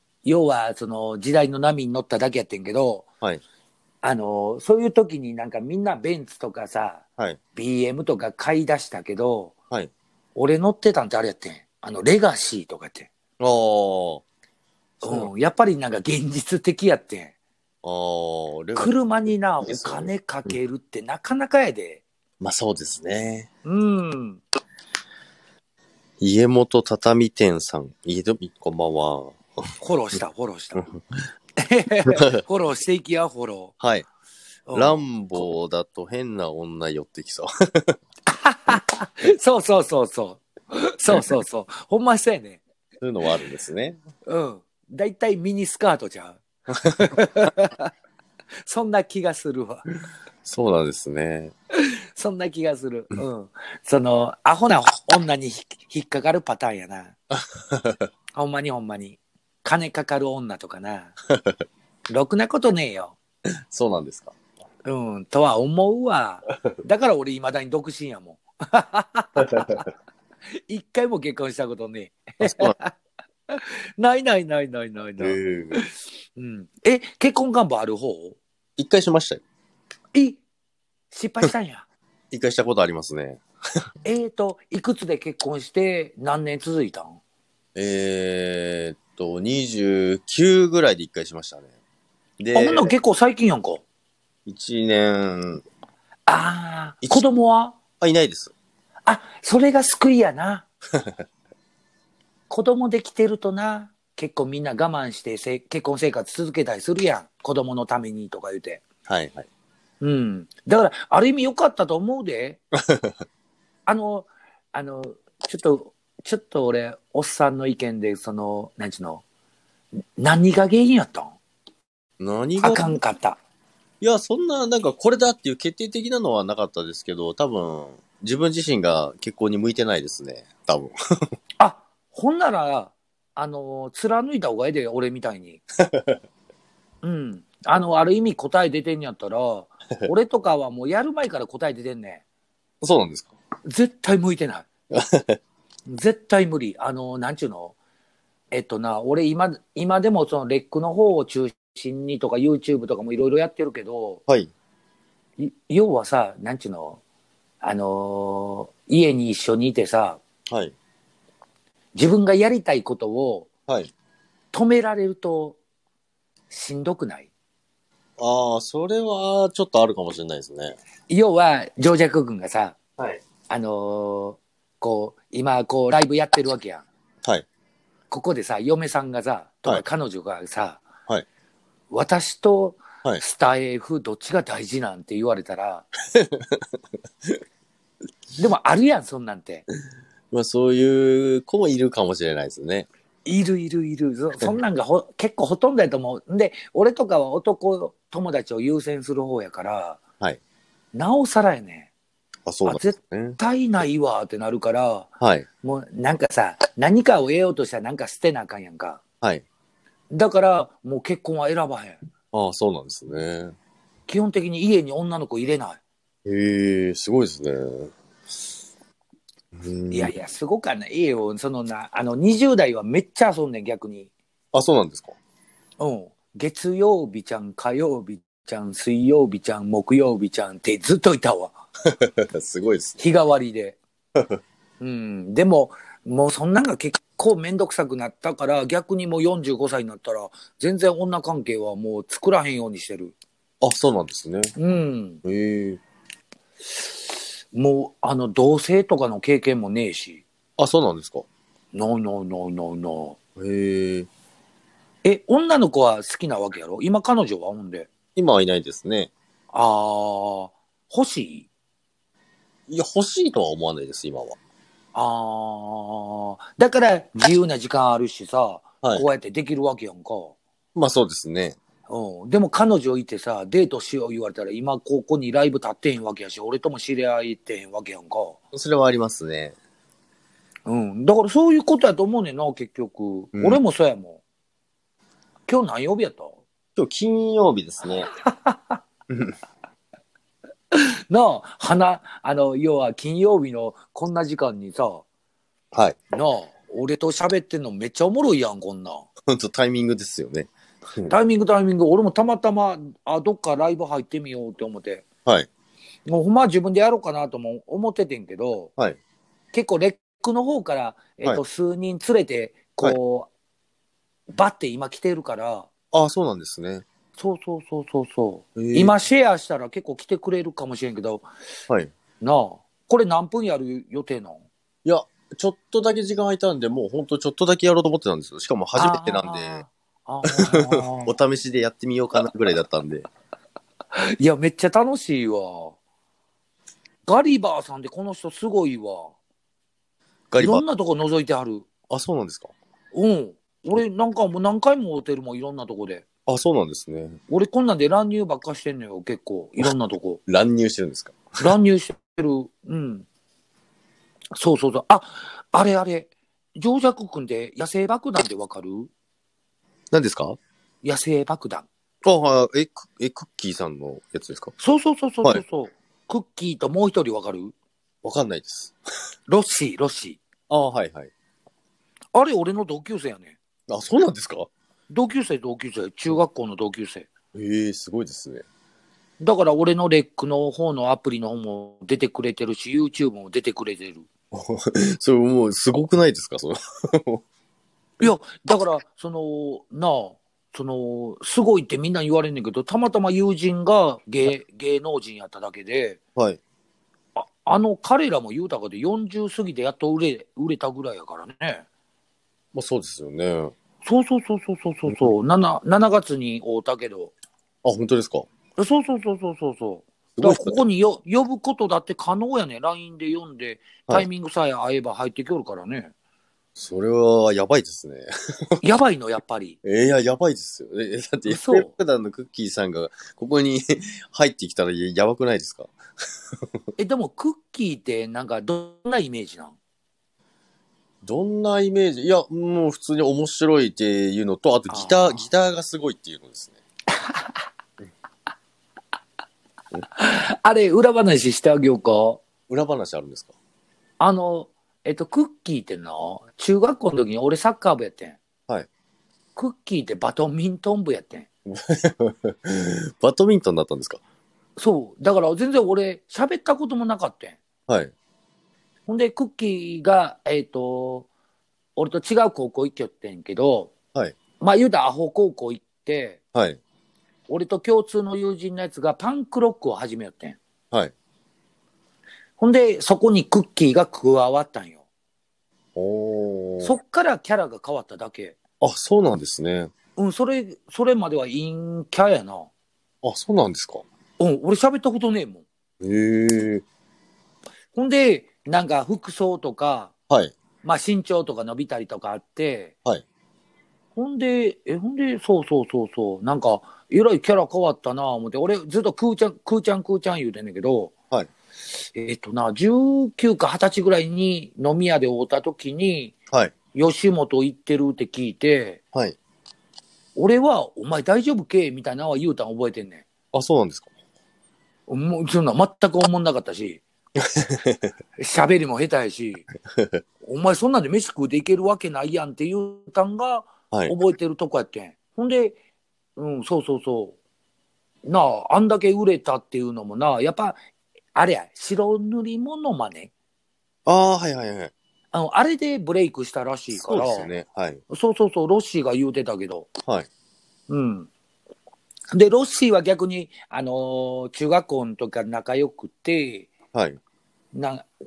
要は、その、時代の波に乗っただけやってんけど、はい。あのーそういう時になんかみんなベンツとかさ、はい。 BM とか買い出したけど、はい俺乗ってたんってあれやってん。あの、レガシーとかやってん。あーそううん、やっぱりなんか現実的やってん。あー。レバ車にな、おいいですよ金かけるってなかなかやで。まあそうですね。うん。家元畳店さん。家と、こんばんは。フォローした、フォローした。 うんフォローしていきや、フォロはい。ー。うんランボーだと変な女寄ってきそう。 そうそうそうそう。そうそうそう。ほんまそうやね。そういうのはあるんですね。うん。だいたいミニスカートじゃ ん。そんな気がするわ。そうなんですね。 そんな気がする。うん。その、アホな女に引引っかかるパターンや な。ほんまにほんまに。金かかる女とか な。ろくなことねえよ。そうなんですか。うん、とは思うわ。 だから俺、いまだに独身や もん。一回も結婚したことねあそうなんえ。ないないないないないない。だうん、え、結婚願望ある方一回しましたよ。え失敗したん や。一回したことありますね。えーと、いくつで結婚して何年続いたんえー、っと、29ぐらいで一回しましたね。で、あほんなら結構最近やんか。 1年、ああ、一子供はあ、いないです。あ、それが救いや な。子供できてるとな、結構みんな我慢してせ結婚生活続けたりするやん。子供のためにとか言うて。はいはい。うん。だから、ある意味良かったと思う で。あの、あの、ちょっと、ちょっと俺、おっさんの意見で、その、なんちゅうの、何が原因やったん何があ、かんかった。いや、そんな、なんかこれだっていう決定的なのはなかったですけど、多分、自分自身が結婚に向いてないですね。多分。あ、ほんなら、あの、貫いた方がええで、俺みたいに。うん。あの、ある意味答え出てんやったら、俺とかはもうやる前から答え出てんねそうなんですかん。絶対向いてない。絶対無理。あの、なんちゅうのえっとな、俺今、今でもそのレックの方を中心にとか YouTube とかもいろいろやってるけど、はい。い要はさ、なんちゅうのあのー家に一緒にいてさ、はい。自分がやりたいことをはい。止められるとしんどくないああ、それはちょっとあるかもしれないですね。要は、静寂軍がさ、はい。あのーこう、今、こう、ライブやってるわけやん。はい。ここでさ、嫁さんがさ、とはかい彼女がさ、はい私とはいスタイフどっちが大事なんて言われ たら、でもあるやん、そんなんて。まあそういう子もいるかもしれないですね。いるいる いる。そそんなんがほ結構ほとんどやと思う。んで、俺とかは男友達を優先する方やから、はいなおさらやね。あ、そうなんあで絶すね。対ないわってなるから、はい。もうなんかさ、何かを得ようとしたらなんか捨てなあかんやんか。はい。だから、もう結婚は選ばへん。ああ、そうなんですね。基本的に家に女の子入れなへえ、すごいですね。うんい。いやいや、すごかないよ。そのな、あの、20代はめっちゃ遊んでん、逆に。あ、そうなんですか。 うん。月曜日ちゃん、火曜日ちゃん、水曜日ちゃん、木曜日ちゃんってずっといたわ。すごいですね。日替わ りで。うん。でも、もうそんなんが結構めんどくさくなったから、逆にもう45歳になったら、全然女関係はもう作らへんようにしてる。あ、そうなんですね。うん。へえ。もう、あの、同性とかの経験もねえし。あ、そうなんですか。ノーノーノーノーノへえ。ー。え、女の子は好きなわけやろ今彼女はほんで。今はいないですね。あー、欲しいいや、欲しいとは思わないです、今は。あー。だから自由な時間あるしさ、はいこうやってできるわけやんか。まあそうですね。うん、でも彼女いてさ、デートしよう言われたら、今ここにライブ立ってへんわけやし、俺とも知り合いってへんわけやんか。それはありますね。うん。だからそういうことやと思うねんな、結局。うん俺もそうやもん。今日何曜日やった今日金曜日ですね。なあ、花、あの、要は金曜日のこんな時間にさ、はい。なあ、俺と喋ってんのめっちゃおもろいやん、こんなん。本当タイミングですよね。タイミングタイミング、俺もたまたま、あ、どっかライブ入ってみようって思って。はい。もうほんまは自分でやろうかなとも思っててんけど、はい結構レックの方から、えっとは数人連れてこう、バッて今来てるからああ、そうなんですね。そうそうそうそうそう、へえ今シェアしたら結構来てくれるかもしれんけどはい。なあこれ何分やる予定なんいや、ちょっとだけ時間空いたんで、もう本当ちょっとだけやろうと思ってたんですよ。しかも初めてなんで、あーあ ーお試しでやってみようかなぐらいだったんで。いやめっちゃ楽しいわガリバーさんってこの人すごいわガいリバろーん。なとこ覗いてはるあ、そうなんですか。うん俺なんかもう何回も会うてるもんいろんなとこであ、そうなんですね。俺こんなんで乱入ばっかしてんのよ、結構。いろんな とこ。乱入してるんですか。乱入してる。うん。そうそうそう。あ、あれあれ。ジョージャク君で野生爆弾でわかる何ですか野生爆弾。ああ、え、クえクッキーさんのやつですかそうそうそうそうそうそう、クッキーともう一人わかるわかんないです。ロッシー、ロッシああ、はいはい。ー。あれ俺の同級生やねん。あ、そうなんですか同級生、同級生。中学校の同級生。ええすごいですね。だから俺のレックの方のアプリの方も出てくれてるし、YouTube も出てくれてる。それもうすごくないですかその。いや、だから、その、なあ、その、すごいってみんな言われんねんけど、たまたま友人が芸芸能人やっただけで、はい。ああの、彼らも言うたかで40過ぎてやっと売れ、売れたぐらいやからね。まあそうですよね。あ、そうそうそうそうそうそうそう、7、7月に会うたけど、本当ですかそうそうそうそうそうそう。すだごいからここによ呼ぶことだって可能やね。LINE で読んで、はタいイミングさえ合えば入ってきよるからね。それはやばいですね。やばいの、やっぱり。えーいや、やばいですよ。え、えだって、嘘 SF 団のクッキーさんが、ここに 入ってきたらややばくないですかえ、でも、クッキーってなんかどんなイメージなんどんなイメージいや、もう普通に面白いっていうのと、あとギタあー、ーギターがすごいっていうのですね。あれ、裏話してあげようか。裏話あるんですかあの、えっと、クッキーってな、中学校の時に俺サッカー部やってん。はい。クッキーってバドミントン部やってん。バドミントンだったんですかそう。だから全然俺喋ったこともなかったん。はい。ほんで、クッキーが、えっ、と、俺と違う高校行きよってんけど、はい。まあ言うたらアホ高校行って、はい。俺と共通の友人のやつがパンクロックを始めよってん。はい。ほんで、そこにクッキーが加わったんよ。おそっからキャラが変わっただけ。あ、そうなんですね。うん、それ、それまでは陰キャやな。あ、そうなんですか。うん、俺喋ったことねえもん。へえ。ほんで、なんか服装とか、はい。まあ身長とか伸びたりとかあって、はい。ほんで、え、ほんで、そうそうそうそう、なんか、えらいキャラ変わったなぁ思って、俺ずっとクーちゃん、クーちゃん、クーちゃん言うてんねんけど、はい。えっとな、19か20歳ぐらいに飲み屋で会うた時に、はい。吉本行ってるって聞いて、はい。俺は、お前大丈夫けみたいなのは言うたん覚えてんねん。あ、そうなんですか。もうそんな全く思んなかっ たし、喋りも下手やし、お前そんなんで飯食うていけるわけないやんっていうたんがはい。覚えてるとこやってん。ほんで、うん、そうそうそう。なあ、あんだけ売れたっていうのもな、やっぱ、あれや、白塗りものまね。ああ、はいはいはい。あの、あれでブレイクしたらしいかそうら。ですよね。はい。そうそうそう、ロッシーが言うてたけど。はい。うん。で、ロッシーは逆に、あのー中学校の時から仲良くて、はい。な、